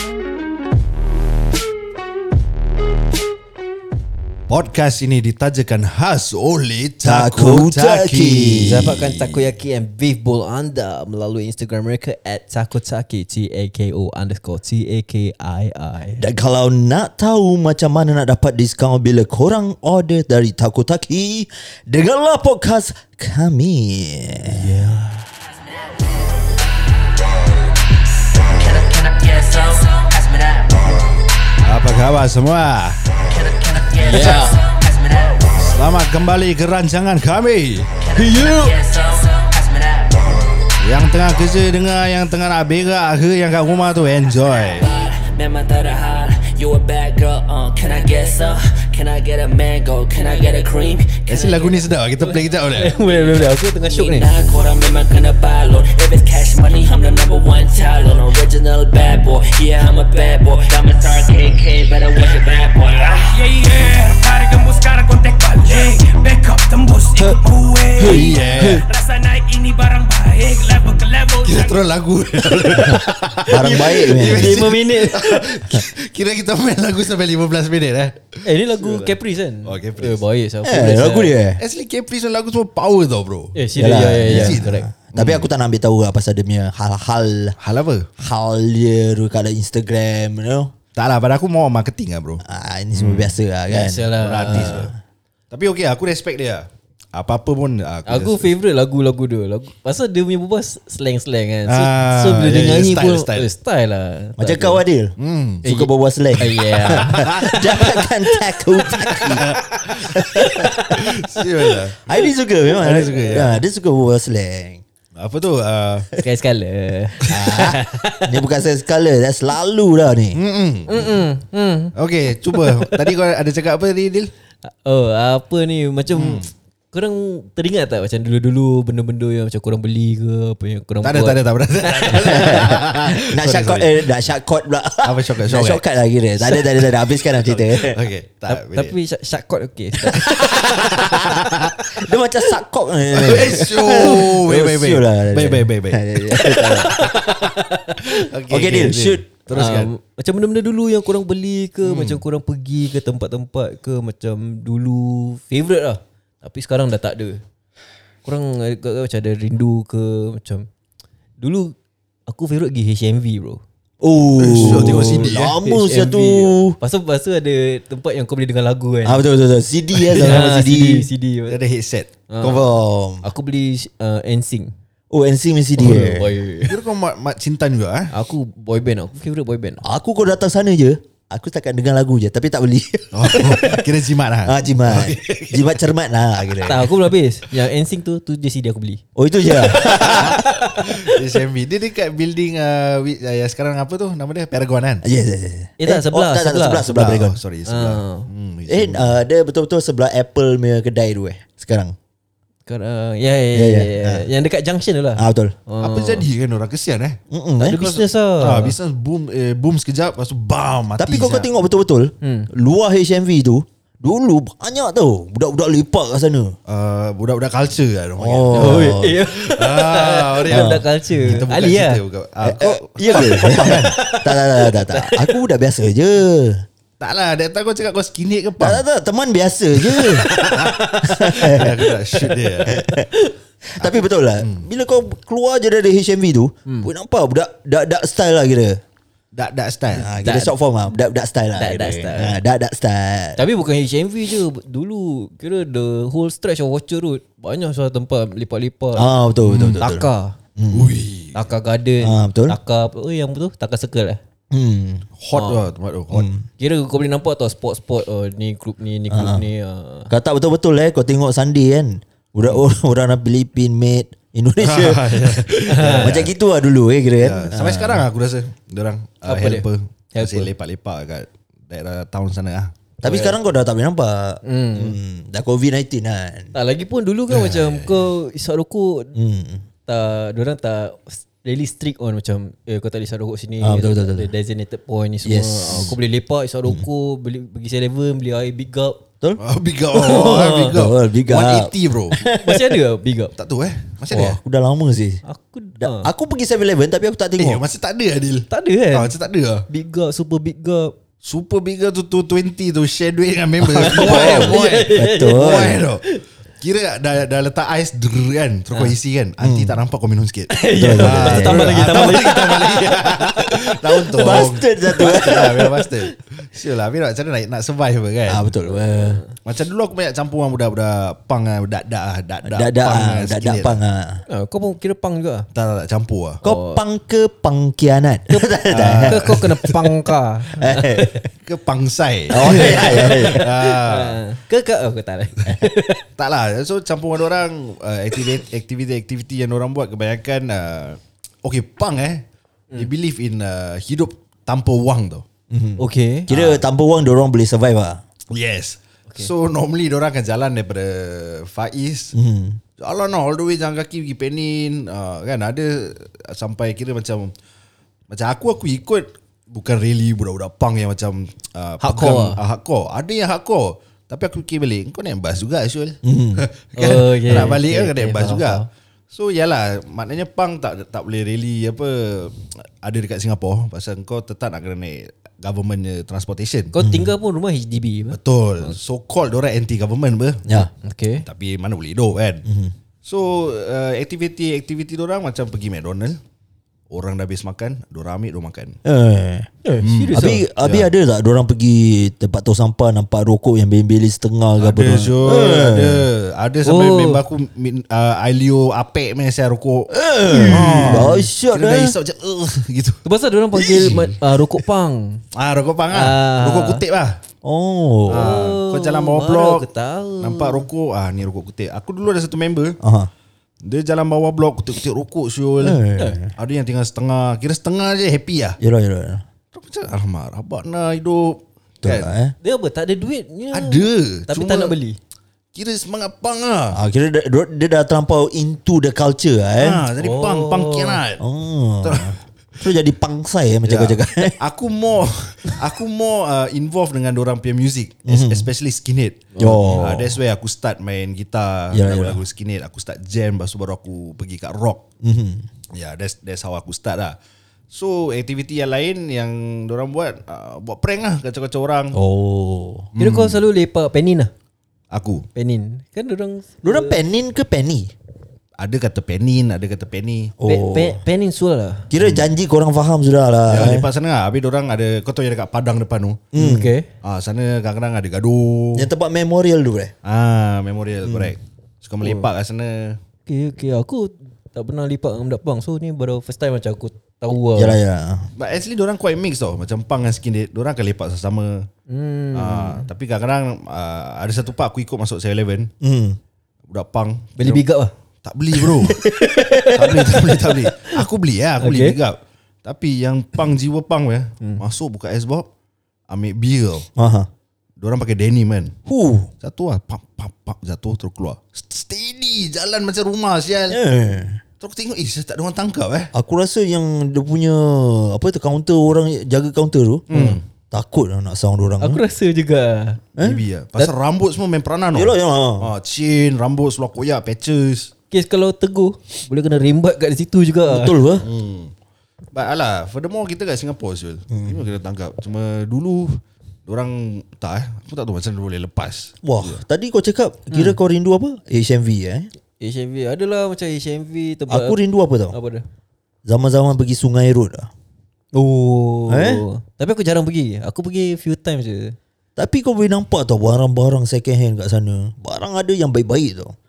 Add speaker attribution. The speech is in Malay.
Speaker 1: Podcast ini ditajakan khas oleh
Speaker 2: Takotaki.
Speaker 1: Takotaki.
Speaker 3: Dapatkan takoyaki and beef bowl anda melalui Instagram mereka at takotaki T-A-K-O underscore T-A-K-I-I
Speaker 2: Dan kalau nak tahu macam mana nak dapat diskaun bila korang order dari Takotaki, dengarlah podcast kami.
Speaker 4: Can I, can I get some? Pass me that.
Speaker 1: Apa khabar semua?
Speaker 4: Can I, can I get
Speaker 3: Yeah.
Speaker 4: some? Pass me that.
Speaker 1: Selamat kembali ke rancangan kami.
Speaker 4: Get some. Pass me that.
Speaker 1: Yang tengah kerja dengar, yang tengah nak berak ke, yang kat rumah tu enjoy.
Speaker 4: Memang terhad You a bad girl uh, Can I get some? Can I get a mango? Can I get a cream? Can
Speaker 1: Actually lagu ni sedap. Kita play kejap boleh?
Speaker 3: Boleh boleh boleh Aku tengah syok ni
Speaker 4: Nah, korang memang kena balon If it's cash money, I'm the number one talent Original bad boy, yeah, I'm a bad boy I'm a star KK, better watch your bad boy ah.
Speaker 5: Yeah, yeah, tarik gembus sekarang kontak balik Backup tembus ikut gue
Speaker 1: Yeah.
Speaker 5: Rasa naik ini barang baik Level ke level
Speaker 1: Kita terus lagu.
Speaker 2: Barang baik man.
Speaker 3: 5 minit
Speaker 1: Kira kita main lagu sampai 15 minit eh.
Speaker 3: Eh ni lagu Caprice kan
Speaker 1: Oh, Caprice.
Speaker 3: Eh baik saya
Speaker 2: Eh, lagu dia.
Speaker 1: Actually Caprice lagu semua power tau bro.
Speaker 3: Eh sila ya ya ya
Speaker 1: Is it?
Speaker 3: Correct
Speaker 2: Tapi aku tak nak ambil tahu lah pasal dia punya hal-hal
Speaker 1: Hal apa?
Speaker 2: hal dia tu kat dalam Instagram you know.
Speaker 1: Tak lah pada aku more marketing lah bro.
Speaker 2: Ah, ini semua biasa lah kan.
Speaker 3: Biasalah
Speaker 1: Artis uh.
Speaker 3: Ah.
Speaker 1: Tapi okay aku respect dia. Apa-apa pun ah, aku,
Speaker 3: Aku
Speaker 1: respect.
Speaker 3: favourite lagu-lagu dia lagu, Pasal dia punya berbual Slang-slang kan So,
Speaker 1: Ah,
Speaker 3: so bila
Speaker 1: ya,
Speaker 3: dia
Speaker 1: ya,
Speaker 3: nyanyi
Speaker 1: style,
Speaker 3: pun
Speaker 1: style.
Speaker 3: eh, style lah
Speaker 2: Macam
Speaker 3: Tak
Speaker 2: kau
Speaker 3: ada.
Speaker 2: Adil hmm.
Speaker 1: Eh,
Speaker 2: Suka berbual slang
Speaker 3: Ah, Yeah
Speaker 2: Jangan takut
Speaker 1: Serius lah.
Speaker 2: Adil suka memang
Speaker 1: Adil suka, ya.
Speaker 2: Ah, Dia suka berbual slang
Speaker 1: Apa tu? Uh,
Speaker 3: Sekali-sekala
Speaker 2: ah, Ni bukan saya sekala Dah selalu dah ni
Speaker 1: Hmm.
Speaker 3: mm.
Speaker 1: okay cuba. Tadi kau ada cakap apa tadi Dil?
Speaker 3: Oh apa ni Macam Korang teringat tak Macam dulu-dulu Benda-benda yang macam korang beli ke Apa yang korang
Speaker 1: Tak ada, tak ada, tak ada. tak ada.
Speaker 2: Nak
Speaker 1: Sorry,
Speaker 2: shortcut
Speaker 1: sorry.
Speaker 2: eh, Nak shortcut pula
Speaker 1: Apa shortcut?
Speaker 2: Nak
Speaker 1: Shortcut.
Speaker 2: shortcut lah kira Tak ada tak ada, tak ada. Habiskan lah cerita
Speaker 1: Okay, tak.
Speaker 3: Ta- Tapi shot, shot court okay
Speaker 2: Dia macam sakok
Speaker 1: Eh, syuh. Baik, baik, baik.
Speaker 2: Syuh lah.
Speaker 1: Baik, baik, baik, baik.
Speaker 2: Okay Dil Shoot Hmm.
Speaker 1: Teruskan.
Speaker 3: Um, Macam benda-benda dulu Yang korang beli ke Macam korang pergi ke tempat-tempat ke Macam dulu Favorite lah Tapi sekarang dah tak ada Korang ada- kau- kau macam ada rindu ke Macam Dulu Aku favorite pergi HMV bro
Speaker 2: Oh,
Speaker 1: syok, tengok CD, eh.
Speaker 2: Lama
Speaker 3: HMV.
Speaker 2: siapa tu
Speaker 3: Pasal pasal ada tempat yang kau boleh dengar lagu kan
Speaker 2: Ah betul betul, betul. CD ya sama
Speaker 3: Ah,
Speaker 2: CD.
Speaker 3: CD,
Speaker 1: Dia ada headset. Ah.
Speaker 2: Confirm.
Speaker 3: Aku beli uh, NSYNC
Speaker 2: Oh NC main CD. eh.
Speaker 3: Boy.
Speaker 1: Kira kau mat, mat cintan juga
Speaker 2: Ah.
Speaker 1: eh?
Speaker 3: Aku boy band Aku favourite boy band
Speaker 2: Aku kau datang sana je, aku setakat dengar lagu je tapi tak beli.
Speaker 1: Oh, kira jimat lah.
Speaker 2: ah jimat. Jimat cermat lah kira.
Speaker 3: Tak aku belum habis Yang NSYNC tu Tu je CD aku beli
Speaker 2: Oh itu je.
Speaker 1: SMB. Dia dekat building uh, wi- uh, yang sekarang apa tu? Nama dia Paragon kan?
Speaker 2: Yes, yes, yes.
Speaker 3: Eh, tak, sebelah,
Speaker 2: oh, tak, tak, Ya,
Speaker 3: sebelah.
Speaker 2: sebelah, sebelah Paragon.
Speaker 1: Oh, sorry, sebelah.
Speaker 3: Ah.
Speaker 1: Hmm,
Speaker 2: Eh, uh, dia betul-betul sebelah Apple punya kedai tu eh sekarang.
Speaker 3: Sekarang Ya ya
Speaker 2: Ya,
Speaker 3: ya
Speaker 2: ya.
Speaker 3: ya. Yang dekat junction tu lah
Speaker 2: Ah betul.
Speaker 1: Apa jadi kan orang? Kesian eh?
Speaker 2: Mm-mm,
Speaker 3: Tak
Speaker 2: eh.
Speaker 3: ada bisnes
Speaker 1: Ah,
Speaker 3: lah
Speaker 1: business boom eh, boom sekejap lepas tu bam mati.
Speaker 2: Tapi kau kau
Speaker 1: sekejap.
Speaker 2: tengok betul-betul luar HMV tu dulu banyak tau budak-budak lepak kat sana.
Speaker 1: uh, budak-budak culture lah orang panggil.
Speaker 2: Oh.
Speaker 3: eh, eh.
Speaker 1: Ah, orang
Speaker 3: Budak culture.
Speaker 1: Kita bukan
Speaker 3: Ali
Speaker 1: Ali
Speaker 3: lah.
Speaker 1: cerita bukan. Ah, kau,
Speaker 2: Ya ke? tak, tak, tak, tak, tak. Aku budak biasa je.
Speaker 1: tak lah, dia tahu kau cakap kau skinhead ke
Speaker 2: Tak,
Speaker 1: pang.
Speaker 2: tak, tak. Teman biasa je.
Speaker 1: Aku tak shoot dia.
Speaker 2: Tapi betul lah. Bila kau keluar je dari HMV tu, hmm. boleh nampak budak dak dak style lah kira.
Speaker 1: Dak dak style. Ah,
Speaker 2: Ha, kira short form lah. Budak dak style lah.
Speaker 3: Dak-
Speaker 2: kira.
Speaker 3: dak style.
Speaker 2: Ha, dak dak style.
Speaker 3: Tapi bukan HMV je Dulu Kira the whole stretch of Watcher Road Banyak suara tempat Lipat-lipat
Speaker 2: Ah betul betul betul. betul.
Speaker 3: Taka
Speaker 1: Ui,
Speaker 3: Taka Garden
Speaker 2: Ah, betul.
Speaker 3: Taka Oh yang tu Taka Circle lah
Speaker 2: Hmm.
Speaker 1: hot lah tempat tu. Hot.
Speaker 3: Kira kau boleh nampak tau Spot-spot oh, Ni grup ni Ni grup ni ah.
Speaker 2: Kau tak betul-betul eh kau tengok Sunday kan. Budak orang, orang Filipin mate Indonesia. Macam gitu lah dulu eh kira kan.
Speaker 1: Ah, Sampai sekarang aku rasa orang uh,
Speaker 3: Apa dia?
Speaker 1: helper.
Speaker 3: Helper.
Speaker 1: Masih lepak-lepak kat daerah town sana ah.
Speaker 2: Tapi sekarang kau dah tak boleh nampak. ya. Hmm. Dah COVID-19 kan.
Speaker 3: Tak lagi pun dulu kan macam kau isap rokok
Speaker 2: Eh. Hmm.
Speaker 3: tak orang tak really strict on macam eh, kau tak boleh isap rokok sini.
Speaker 2: Ah, betul, betul,
Speaker 3: Ada
Speaker 2: betul.
Speaker 3: Designated point ni
Speaker 2: Yes.
Speaker 3: semua.
Speaker 2: Hmm.
Speaker 3: Ah, kau boleh lepak isap rokok, beli pergi 7-Eleven, beli air big up.
Speaker 2: Betul?
Speaker 1: Oh, big up. Oh, big up.
Speaker 2: Oh, big up.
Speaker 1: 180 bro.
Speaker 3: Masih ada lah big up?
Speaker 1: tak tahu eh. Masih ada?
Speaker 2: Wah,
Speaker 1: eh?
Speaker 2: aku dah lama sih.
Speaker 3: Aku
Speaker 2: Da,
Speaker 3: dah.
Speaker 2: aku pergi 7-Eleven tapi aku tak
Speaker 1: Eh,
Speaker 2: tengok.
Speaker 1: masih tak ada Adil.
Speaker 3: tak ada kan?
Speaker 1: Ah, macam tak ada lah.
Speaker 3: Big up, super big up.
Speaker 1: Super big up tu 220 tu share duit dengan member. boy, boy.
Speaker 2: Betul.
Speaker 1: Boy tu. Kira dah, dah letak ais drrr, kan Terus kau isi kan Nanti tak nampak kau minum sikit
Speaker 2: Betul, betul, betul.
Speaker 1: Ah,
Speaker 3: Ah. Ya. Tambah
Speaker 1: ah,
Speaker 3: lagi, tambah lagi.
Speaker 1: Tambah lagi Tak untung
Speaker 2: Bastard satu.
Speaker 1: Bastard lah Memang bastard Sure lah Memang macam mana nak, nak survive apa kan
Speaker 2: Ah betul. Eh,
Speaker 1: Macam dulu aku banyak campur dengan budak-budak Pang lah Dak-dak lah Dak-dak
Speaker 2: Dak-dak
Speaker 1: punk
Speaker 2: ah,
Speaker 1: lah
Speaker 2: dak-dak
Speaker 1: sikit.
Speaker 2: pang ah.
Speaker 3: Ah, kau pun kira pang juga.
Speaker 1: Tak tak tak campur lah
Speaker 2: Kau pang ke pangkianat? Ah.
Speaker 3: Kau, kau kena pangka.
Speaker 1: Ah. Ke pangsai
Speaker 2: Oh, ya, ya, ya.
Speaker 1: ah,
Speaker 3: Ke ke oh, kau tak ada.
Speaker 1: Tak lah So campur dengan orang uh, activity- Aktiviti-aktiviti yang orang buat Kebanyakan uh, Okay pang eh They
Speaker 2: Hmm.
Speaker 1: believe in uh, Hidup tanpa wang tau
Speaker 3: Okay.
Speaker 1: Ah.
Speaker 2: Kira tanpa wang orang boleh survive ah.
Speaker 1: Yes. Okay. So normally orang akan jalan daripada Faiz. Mm.
Speaker 3: Hmm.
Speaker 1: Jalan lah all the way jalan kaki pergi Penin. Uh, kan ada sampai kira macam macam aku aku ikut bukan really budak-budak punk yang macam uh,
Speaker 3: Hardcore lah.
Speaker 1: uh, hardcore. Ada yang hardcore. Tapi aku fikir balik Kau naik bas juga Syul kan? oh,
Speaker 3: Oh, okay.
Speaker 1: yeah. Nak balik
Speaker 3: Okay,
Speaker 1: kan kau naik
Speaker 3: okay,
Speaker 1: bas
Speaker 3: faham,
Speaker 1: juga
Speaker 3: faham.
Speaker 1: So yalah Maknanya punk tak tak boleh really Apa Ada dekat Singapore Pasal kau tetap nak kena naik Government transportation
Speaker 2: Hmm.
Speaker 3: Kau tinggal pun rumah HDB. apa?
Speaker 1: Betul. So called orang anti government ber.
Speaker 2: Ya.
Speaker 3: Okay.
Speaker 1: Tapi mana boleh hidup kan. Mm-hmm. So uh, aktiviti-aktiviti orang macam pergi McDonald. Orang dah habis makan, orang ambil orang makan.
Speaker 2: Eh.
Speaker 3: Eh, serius
Speaker 2: Abi
Speaker 1: ah?
Speaker 2: abi
Speaker 1: Ya.
Speaker 2: ada tak orang pergi tempat tong sampah nampak rokok yang beli-beli setengah ke apa?
Speaker 1: Ada
Speaker 2: tu?
Speaker 1: Syul, ada. Ada sampai
Speaker 3: Oh.
Speaker 1: oh. member aku min- uh, Ailio Apek main saya rokok.
Speaker 2: Oh,
Speaker 1: Kira
Speaker 2: syok
Speaker 1: dah
Speaker 2: dah.
Speaker 1: hisap macam uh, gitu.
Speaker 3: Tu pasal orang panggil uh, rokok pang.
Speaker 1: Ah rokok pang ah.
Speaker 3: Ah.
Speaker 1: Rokok kutip lah.
Speaker 2: Oh.
Speaker 1: Ah, kau jalan bawah
Speaker 3: baru
Speaker 1: blok.
Speaker 3: aku tahu.
Speaker 1: Nampak rokok. Ah ni rokok kutip. Aku dulu ada satu member.
Speaker 2: Aha.
Speaker 1: Dia jalan bawah blok Kutik-kutik rokok Syul eh. Ada yang tinggal setengah Kira setengah je happy lah
Speaker 2: Yalah yalah.
Speaker 1: Terus Macam alamak Rabak nak hidup
Speaker 2: Betul
Speaker 1: kan?
Speaker 2: lah, eh.
Speaker 3: Dia apa? Tak ada duitnya.
Speaker 1: Ada
Speaker 3: Tapi tak nak beli.
Speaker 1: Kira semangat pang lah
Speaker 2: Ah, kira dia, dia dah terlampau into the culture lah, eh.
Speaker 1: eh? ha, Jadi oh. pang Pang kianat
Speaker 2: Oh. Terus jadi pangsai eh, macam
Speaker 1: Ya.
Speaker 2: kau cakap.
Speaker 1: Ah. Aku more Aku more uh, involved dengan orang punya music mm-hmm. Especially skinhead
Speaker 2: Oh.
Speaker 1: Ah, That's where aku start main gitar
Speaker 2: Yalah,
Speaker 1: Lagu-lagu
Speaker 2: yalah.
Speaker 1: skinhead Aku start jam Lepas tu baru aku pergi kat rock mm-hmm. Yeah that's, that's how aku start lah So aktiviti yang lain Yang orang buat uh, Buat prank lah Kacau-kacau orang oh.
Speaker 2: Oh.
Speaker 3: Kira kau selalu lepak penin lah.
Speaker 1: Aku
Speaker 3: Penin. Kan orang
Speaker 2: Diorang penin ke penny?
Speaker 1: Ada kata penin Ada kata penny
Speaker 2: Oh.
Speaker 3: pe, pe, peninsula lah.
Speaker 2: Kira janji korang faham sudah lah.
Speaker 1: Hmm. Ya,
Speaker 2: eh.
Speaker 1: lepas sana lah Habis orang ada Kau tahu yang dekat Padang depan tu
Speaker 3: Hmm. Okay.
Speaker 1: Ah, Sana kadang-kadang ada gaduh
Speaker 2: Yang tempat memorial tu eh.
Speaker 1: Ah, Memorial correct Suka melepak kat sana
Speaker 3: Okay, okay. Aku tak pernah lepak dengan budak pang. So ni baru first time macam aku tahu lah.
Speaker 2: Yalah yalah.
Speaker 1: But actually orang quite mix tau Macam punk dan skinhead Diorang akan lepak sama-sama hmm. Tapi kadang-kadang ah, Ada satu part aku ikut masuk 7-Eleven
Speaker 2: Hmm.
Speaker 1: Budak punk
Speaker 3: Beli big up lah.
Speaker 1: Tak beli bro Tak beli tak beli tak beli Aku beli lah Aku okay. beli
Speaker 3: Okay.
Speaker 1: big up Tapi yang punk jiwa punk ya, hmm. Masuk buka S-Bob Ambil beer
Speaker 2: Aha.
Speaker 1: Diorang pakai denim kan
Speaker 2: Huh.
Speaker 1: Jatuh lah Pap pap pap Jatuh terus keluar Steady Jalan macam rumah sial
Speaker 2: Eh.
Speaker 1: Terus aku tengok Eh sial, tak ada orang tangkap eh
Speaker 2: Aku rasa yang dia punya apa tu counter orang jaga counter tu. Hmm. Takut lah nak sound orang.
Speaker 3: Aku rasa juga.
Speaker 1: Maybe lah Pasal rambut semua main peranan tau
Speaker 2: Yalah yalah.
Speaker 1: Ah, Chin Rambut seluar koyak Patches
Speaker 3: Kes kalau teguh boleh kena rembat kat situ juga.
Speaker 2: Betul ke?
Speaker 3: Hmm.
Speaker 1: But alah Furthermore kita kat Singapore Syul hmm. Memang kena tangkap Cuma dulu Orang tak eh Aku tak tahu macam mana boleh lepas
Speaker 2: Wah,
Speaker 3: Ya.
Speaker 2: tadi kau cakap
Speaker 3: Hmm.
Speaker 2: kira kau rindu apa? HMV eh.
Speaker 3: HMV adalah macam HMV tempat
Speaker 2: Aku rindu apa tau?
Speaker 3: apa dah.
Speaker 2: Zaman-zaman pergi Sungai Road lah.
Speaker 3: Oh.
Speaker 2: Eh?
Speaker 3: Tapi aku jarang pergi. Aku pergi few times je.
Speaker 2: Tapi kau boleh nampak tau barang-barang second hand kat sana. Barang ada yang baik-baik tau.